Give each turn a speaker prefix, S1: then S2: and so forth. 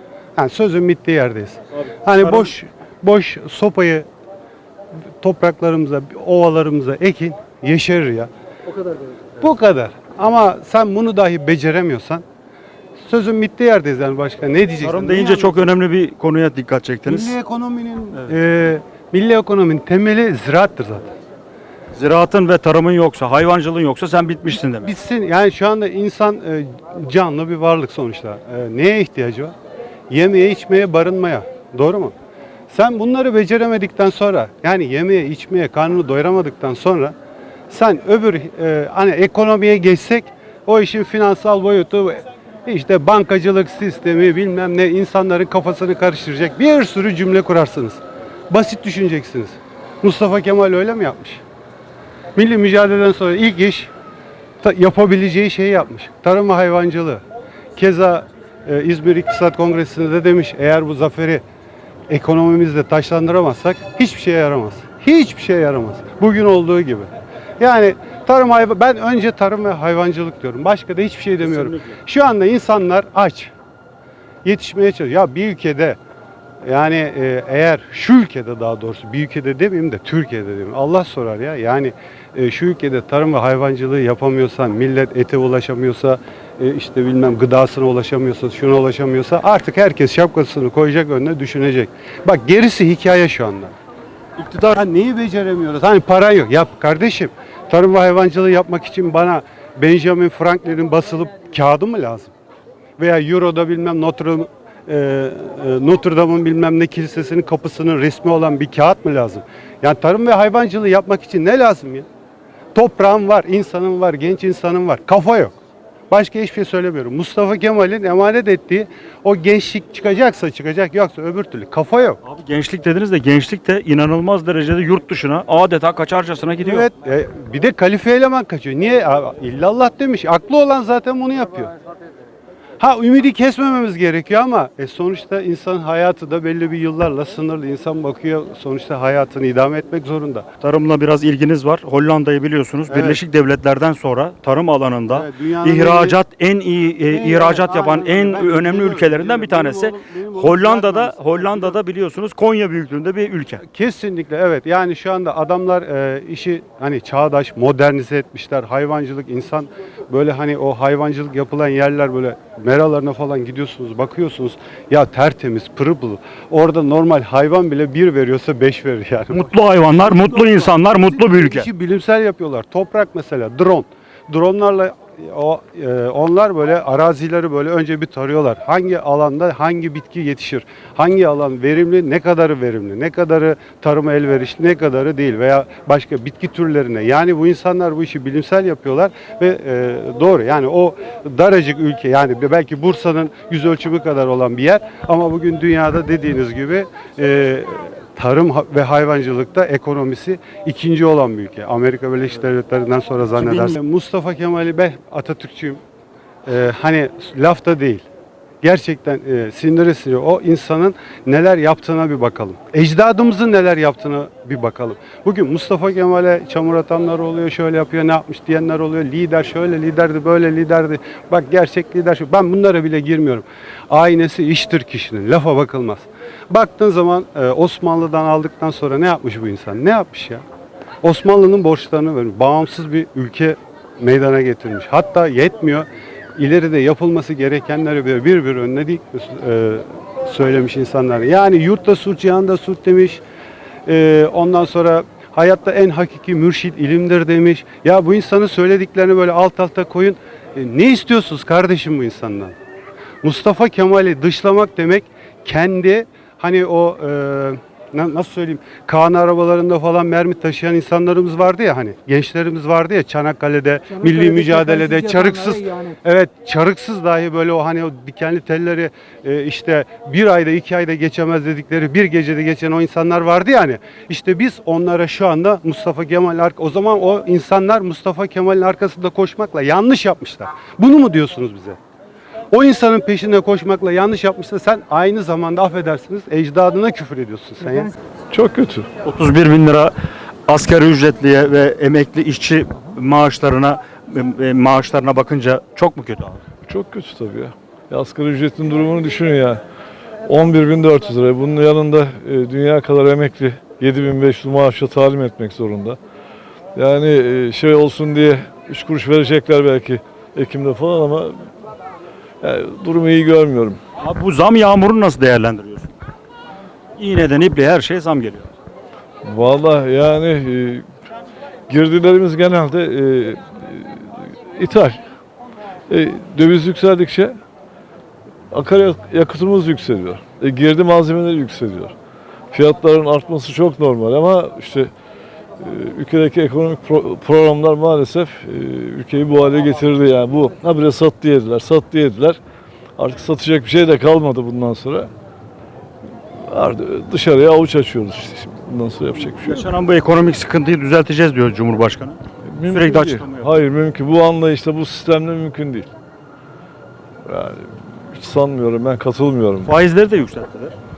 S1: Yani sözün bittiği yerdeyiz. Hani
S2: tarım-
S1: boş boş sopayı topraklarımıza, ovalarımıza ekin, yeşerir ya.
S3: O kadar da.
S1: Bu kadar. Ama sen bunu dahi beceremiyorsan sözün bittiği yerdeyiz yani başka ne diyeceksin?
S2: Tarım deyince çok önemli bir konuya dikkat çektiniz.
S1: Milli ekonominin e, milli ekonominin temeli ziraattır zaten.
S2: Ziraatın ve tarımın yoksa, hayvancılığın yoksa sen bitmişsin demek.
S1: Bitsin. Yani şu anda insan e, canlı bir varlık sonuçta. E, neye ihtiyacı var? Yemeye, içmeye, barınmaya. Doğru mu? Sen bunları beceremedikten sonra, yani yemeye, içmeye, karnını doyuramadıktan sonra sen öbür e, hani ekonomiye geçsek o işin finansal boyutu işte bankacılık sistemi bilmem ne insanların kafasını karıştıracak bir sürü cümle kurarsınız. Basit düşüneceksiniz. Mustafa Kemal öyle mi yapmış? Milli mücadeleden sonra ilk iş yapabileceği şeyi yapmış. Tarım ve hayvancılığı. Keza e, İzmir İktisat Kongresi'nde de demiş eğer bu zaferi ekonomimizde taşlandıramazsak hiçbir şeye yaramaz. Hiçbir şeye yaramaz. Bugün olduğu gibi. Yani tarım hayvan ben önce tarım ve hayvancılık diyorum. Başka da hiçbir şey demiyorum. Şu anda insanlar aç. Yetişmeye çalışıyor. Ya bir ülkede yani e, eğer şu ülkede daha doğrusu bir ülkede demeyeyim de Türkiye'de demeyeyim. Allah sorar ya. Yani e, şu ülkede tarım ve hayvancılığı yapamıyorsan, millet ete ulaşamıyorsa, e, işte bilmem gıdasına ulaşamıyorsa, şuna ulaşamıyorsa artık herkes şapkasını koyacak önüne düşünecek. Bak gerisi hikaye şu anda. İktidar ha, neyi beceremiyoruz? Hani para yok. Yap kardeşim. Tarım ve hayvancılığı yapmak için bana Benjamin Franklin'in basılıp kağıdı mı lazım? Veya Euro'da bilmem Notre e, e, Notre Dame'ın bilmem ne kilisesinin kapısının resmi olan bir kağıt mı lazım? Yani tarım ve hayvancılığı yapmak için ne lazım ya? Toprağın var, insanın var, genç insanın var. Kafa yok. Başka hiçbir şey söylemiyorum. Mustafa Kemal'in emanet ettiği o gençlik çıkacaksa çıkacak yoksa öbür türlü kafa yok.
S2: Abi gençlik dediniz de gençlik de inanılmaz derecede yurt dışına adeta kaçarcasına gidiyor.
S1: Evet, e, bir de kalifiye eleman kaçıyor. Niye? Aa, İllallah demiş. Aklı olan zaten bunu yapıyor. Ha ümidi kesmememiz gerekiyor ama e, sonuçta insan hayatı da belli bir yıllarla sınırlı. İnsan bakıyor sonuçta hayatını idame etmek zorunda.
S2: Tarımla biraz ilginiz var. Hollanda'yı biliyorsunuz.
S1: Evet.
S2: Birleşik Devletler'den sonra tarım alanında
S1: Evet,
S2: ihracat en iyi e,
S1: iyi,
S2: ihracat yapan
S1: aynen
S2: en
S1: Ben
S2: önemli
S1: biliyorum,
S2: ülkelerinden bir tanesi.
S1: Benim oğlum- benim
S2: Hollanda'da
S1: mühendisi.
S2: Hollanda'da biliyorsunuz Konya büyüklüğünde bir ülke.
S1: Kesinlikle evet. Yani şu anda adamlar e, işi hani çağdaş, modernize etmişler. Hayvancılık, insan böyle hani o hayvancılık yapılan yerler böyle meralarına falan gidiyorsunuz, bakıyorsunuz. Ya tertemiz, pırıl pırıl. Orada normal hayvan bile bir veriyorsa beş verir yani.
S2: Mutlu hayvanlar, mutlu insanlar, mutlu bir ülke.
S1: İşi bilimsel yapıyorlar. Toprak mesela drone. Dronlarla o e, onlar böyle arazileri böyle önce bir tarıyorlar. Hangi alanda hangi bitki yetişir? Hangi alan verimli, ne kadarı verimli, ne kadarı tarıma elverişli, ne kadarı değil veya başka bitki türlerine. Yani bu insanlar bu işi bilimsel yapıyorlar ve e, doğru. Yani o daracık ülke yani belki Bursa'nın yüz ölçümü kadar olan bir yer ama bugün dünyada dediğiniz gibi e, tarım ve hayvancılıkta ekonomisi ikinci olan bir ülke. Amerika Birleşik Devletleri'nden sonra zannedersem. Mustafa Kemal'i ben Atatürkçüyüm. Ee, hani lafta değil. Gerçekten e, siniri siniri. O insanın neler yaptığına bir bakalım. Ecdadımızın neler yaptığına bir bakalım. Bugün Mustafa Kemal'e çamur atanlar oluyor, şöyle yapıyor, ne yapmış diyenler oluyor. Lider şöyle liderdi, böyle liderdi. Bak gerçek lider şu. Ben bunlara bile girmiyorum. Aynesi iştir kişinin. Lafa bakılmaz. Baktığın zaman e, Osmanlı'dan aldıktan sonra ne yapmış bu insan? Ne yapmış ya? Osmanlı'nın borçlarını vermiş. Bağımsız bir ülke meydana getirmiş. Hatta yetmiyor. İleride yapılması gerekenleri bir bir, bir önüne dik e, söylemiş insanlar. Yani yurtta surt, cihanda surt demiş. E, ondan sonra hayatta en hakiki mürşit ilimdir demiş. Ya bu insanın söylediklerini böyle alt alta koyun. E, ne istiyorsunuz kardeşim bu insandan? Mustafa Kemal'i dışlamak demek kendi hani o e, nasıl söyleyeyim Kaan arabalarında falan mermi taşıyan insanlarımız vardı ya hani gençlerimiz vardı ya Çanakkale'de, milli mücadelede çarıksız evet çarıksız dahi böyle o hani o dikenli telleri e, işte bir ayda iki ayda geçemez dedikleri bir gecede geçen o insanlar vardı ya hani işte biz onlara şu anda Mustafa Kemal o zaman o insanlar Mustafa Kemal'in arkasında koşmakla yanlış yapmışlar. Bunu mu diyorsunuz bize? O insanın peşinde koşmakla yanlış yapmışsa sen aynı zamanda affedersiniz ecdadına küfür ediyorsun sen ya.
S4: Çok kötü.
S2: 31 bin lira asgari ücretliye ve emekli işçi maaşlarına e, maaşlarına bakınca çok mu kötü abi?
S4: Çok kötü tabii ya. ya asgari ücretin durumunu düşünün ya. 11.400 lira. Bunun yanında e, dünya kadar emekli 7.500 maaşla talim etmek zorunda. Yani e, şey olsun diye 3 kuruş verecekler belki Ekim'de falan ama yani durumu iyi görmüyorum.
S2: Abi bu zam yağmurunu nasıl değerlendiriyorsun? İğneden ipliğe her şey zam geliyor.
S4: Vallahi yani e, girdilerimiz genelde e, e, ithal. E, döviz yükseldikçe akaryakıtımız yükseliyor. E, girdi malzemeleri yükseliyor. Fiyatların artması çok normal ama işte ülkedeki ekonomik pro- programlar maalesef e, ülkeyi bu hale getirdi yani bu habire sattı yediler, sattı yediler. Artık satacak bir şey de kalmadı bundan sonra. Artık dışarıya avuç açıyoruz işte şimdi. Bundan sonra yapacak bir şey yok.
S2: Yaşanan bu ekonomik sıkıntıyı düzelteceğiz diyor Cumhurbaşkanı.
S4: Mümkün
S2: Sürekli
S4: değil.
S2: açıklama yapıyor.
S4: Hayır mümkün. Bu anlayışla bu sistemle mümkün değil. Yani hiç sanmıyorum ben katılmıyorum.
S2: Faizleri de yükselttiler.